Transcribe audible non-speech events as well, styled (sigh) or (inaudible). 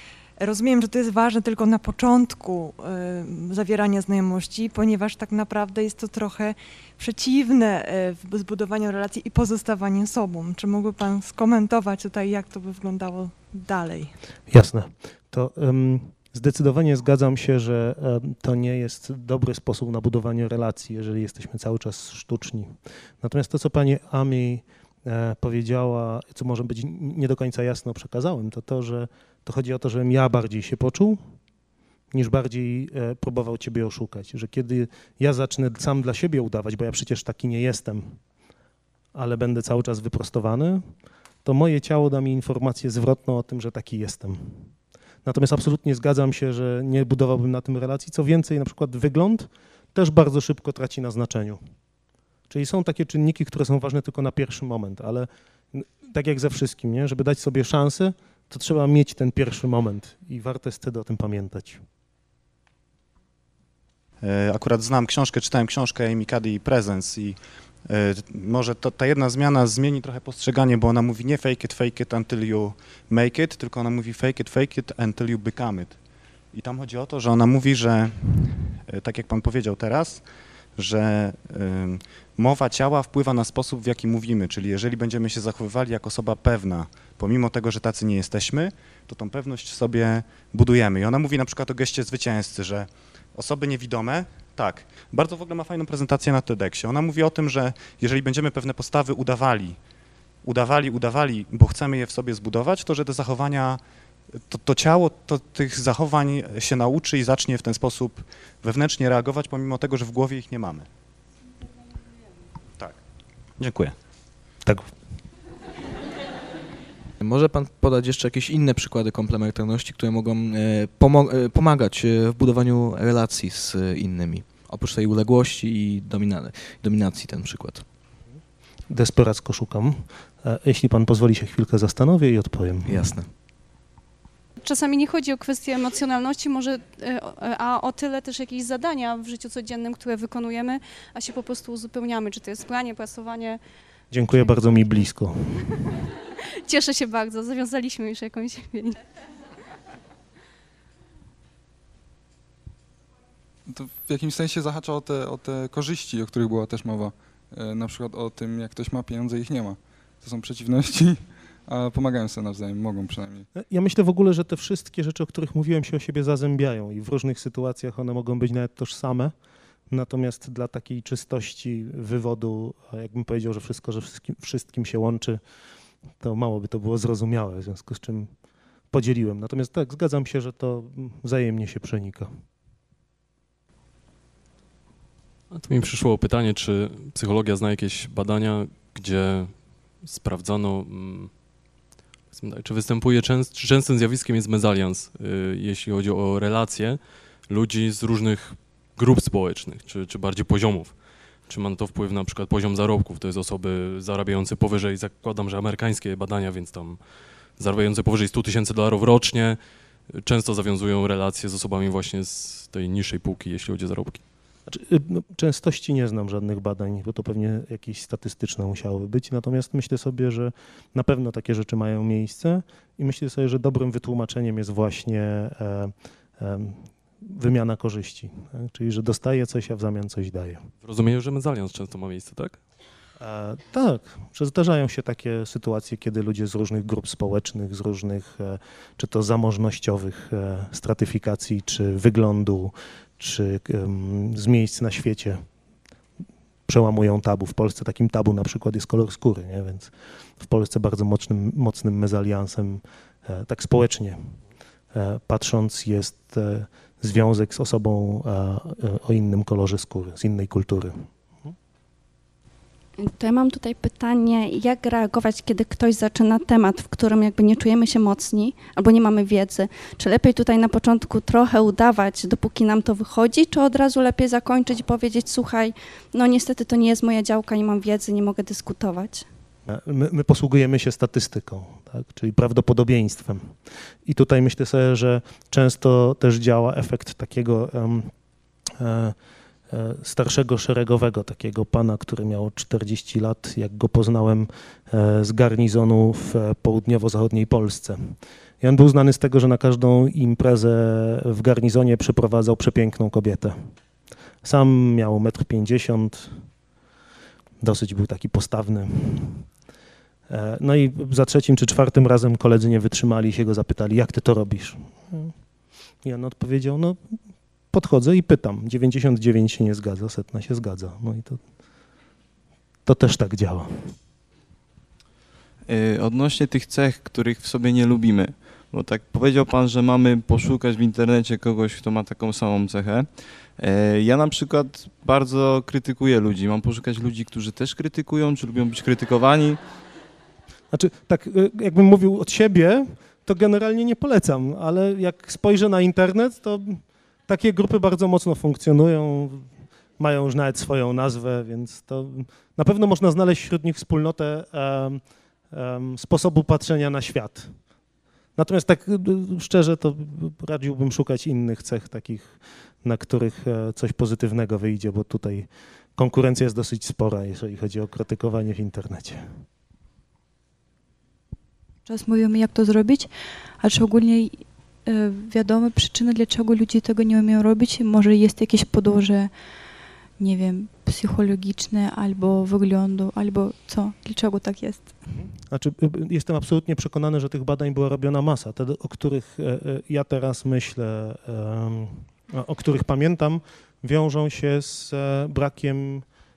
Rozumiem, że to jest ważne tylko na początku zawierania znajomości, ponieważ tak naprawdę jest to trochę przeciwne y, zbudowaniu relacji i pozostawaniem sobą. Czy mógłby Pan skomentować tutaj, jak to by wyglądało dalej? Jasne. To zdecydowanie zgadzam się, że to nie jest dobry sposób na budowanie relacji, jeżeli jesteśmy cały czas sztuczni. Natomiast to, co Pani Ami e, powiedziała, co może być nie do końca jasno przekazałem, to to, że to chodzi o to, żebym ja bardziej się poczuł, niż bardziej e, próbował ciebie oszukać. Że kiedy ja zacznę sam dla siebie udawać, bo ja przecież taki nie jestem, ale będę cały czas wyprostowany, to moje ciało da mi informację zwrotną o tym, że taki jestem. Natomiast absolutnie zgadzam się, że nie budowałbym na tym relacji. Co więcej, na przykład wygląd też bardzo szybko traci na znaczeniu. Czyli są takie czynniki, które są ważne tylko na pierwszy moment, ale tak jak ze wszystkim, nie? żeby dać sobie szansę, to trzeba mieć ten pierwszy moment i warto jest wtedy o tym pamiętać. E, akurat znam książkę, czytałem książkę Amy i Presence i e, może to, ta jedna zmiana zmieni trochę postrzeganie, bo ona mówi nie fake it, fake it until you make it, tylko ona mówi fake it, fake it until you become it. I tam chodzi o to, że ona mówi, że e, tak jak pan powiedział teraz, że mowa ciała wpływa na sposób, w jaki mówimy, czyli jeżeli będziemy się zachowywali jak osoba pewna, pomimo tego, że tacy nie jesteśmy, to tą pewność sobie budujemy. I ona mówi na przykład o geście zwycięzcy, że osoby niewidome, tak, bardzo w ogóle ma fajną prezentację na TEDxie. Ona mówi o tym, że jeżeli będziemy pewne postawy udawali, udawali, udawali, bo chcemy je w sobie zbudować, to że te zachowania, to, to ciało to tych zachowań się nauczy i zacznie w ten sposób wewnętrznie reagować, pomimo tego, że w głowie ich nie mamy. Tak. Dziękuję. Tak, może Pan podać jeszcze jakieś inne przykłady komplementarności, które mogą e, e, pomagać e, w budowaniu relacji z innymi, oprócz tej uległości i domina dominacji ten przykład? Desperacko szukam. Jeśli Pan pozwoli się chwilkę zastanowię i odpowiem. Jasne. Czasami nie chodzi o kwestię emocjonalności, może, e, o- a o tyle też jakieś zadania w życiu codziennym, które wykonujemy, a się po prostu uzupełniamy, czy to jest pranie, prasowanie. Dziękuję bardzo mi blisko. (laughs) Cieszę się bardzo, zawiązaliśmy już jakąś więź. To w jakimś sensie zahacza o te, o te korzyści, o których była też mowa. E, Na przykład o tym, jak ktoś ma pieniądze, ich nie ma. To są przeciwności, a pomagają sobie nawzajem, mogą przynajmniej. Ja myślę w ogóle, że te wszystkie rzeczy, o których mówiłem, się o siebie zazębiają i w różnych sytuacjach one mogą być nawet tożsame. Natomiast dla takiej czystości wywodu, a jakbym powiedział, że wszystko, że wszystkim, wszystkim się łączy, to mało by to było zrozumiałe, w związku z czym podzieliłem. Natomiast tak, zgadzam się, że to wzajemnie się przenika. A tu mi przyszło pytanie, czy psychologia zna jakieś badania, gdzie sprawdzano, mm, czy występuje, częst, częstym zjawiskiem jest mezalians, y, jeśli chodzi o relacje ludzi z różnych grup społecznych, czy, czy bardziej poziomów. Czy ma to wpływ na przykład poziom zarobków, to jest osoby zarabiające powyżej, zakładam, że amerykańskie badania, więc tam zarabiające powyżej 100 tysięcy dolarów rocznie, y, często zawiązują relacje z osobami właśnie z tej niższej półki, jeśli chodzi o zarobki. Znaczy, y, no, częstości nie znam żadnych badań, bo to pewnie jakieś statystyczne musiały być. Natomiast myślę sobie, że na pewno takie rzeczy mają miejsce i myślę sobie, że dobrym wytłumaczeniem jest właśnie e, em, wymiana korzyści. Tak? Czyli, że dostaję coś, a w zamian coś daję. W rozumieniu, że mezalians często ma miejsce, tak? E, tak, zdarzają się takie sytuacje, kiedy ludzie z różnych grup społecznych, z różnych, e, czy to zamożnościowych e, stratyfikacji, czy wyglądu, czy z miejsc na świecie przełamują tabu. W Polsce takim tabu na przykład jest kolor skóry, nie? więc w Polsce bardzo mocnym, mocnym mezaliansem, e, tak społecznie e, patrząc, jest e, związek z osobą o innym kolorze skóry, z innej kultury. To ja mam tutaj pytanie, jak reagować, kiedy ktoś zaczyna temat, w którym jakby nie czujemy się mocni albo nie mamy wiedzy? Czy lepiej tutaj na początku trochę udawać, dopóki nam to wychodzi, czy od razu lepiej zakończyć i powiedzieć, słuchaj, no niestety to nie jest moja działka, nie mam wiedzy, nie mogę dyskutować? My, my posługujemy się statystyką, tak? czyli prawdopodobieństwem. I tutaj myślę sobie, że często też działa efekt takiego e, e, starszego szeregowego, takiego pana, który miał 40 lat, jak go poznałem e, z garnizonu w e, południowo-zachodniej Polsce. I on był znany z tego, że na każdą imprezę w garnizonie przyprowadzał przepiękną kobietę. Sam miał 1,50 m, dosyć był taki postawny. E, No i za trzecim czy czwartym razem koledzy nie wytrzymali się go zapytali, jak ty to robisz? I on odpowiedział, no podchodzę i pytam. 99 się nie zgadza, setna się zgadza. No i to, to też tak działa. Y, Odnośnie tych cech, których w sobie nie lubimy, bo tak powiedział Pan, że mamy poszukać w internecie kogoś, kto ma taką samą cechę. E, Ja na przykład bardzo krytykuję ludzi. Mam poszukać ludzi, którzy też krytykują, czy lubią być krytykowani. Znaczy, tak y, jakbym mówił od siebie, to generalnie nie polecam, ale jak spojrzę na internet, to takie grupy bardzo mocno funkcjonują, mają już nawet swoją nazwę, więc to na pewno można znaleźć wśród nich wspólnotę em, em, sposobu patrzenia na świat. Natomiast tak y, y, szczerze, to radziłbym szukać innych cech takich, na których e, coś pozytywnego wyjdzie, bo tutaj konkurencja jest dosyć spora, jeżeli chodzi o krytykowanie w internecie. Czas mówimy, jak to zrobić, a szczególnie e, wiadome przyczyny, dlaczego ludzie tego nie umieją robić. Może jest jakieś podłoże, nie wiem, psychologiczne albo wyglądu, albo co, dlaczego tak jest. Znaczy, y, y, jestem absolutnie przekonany, że tych badań była robiona masa. Te, o których e, e, ja teraz myślę, o których pamiętam, wiążą się z e, brakiem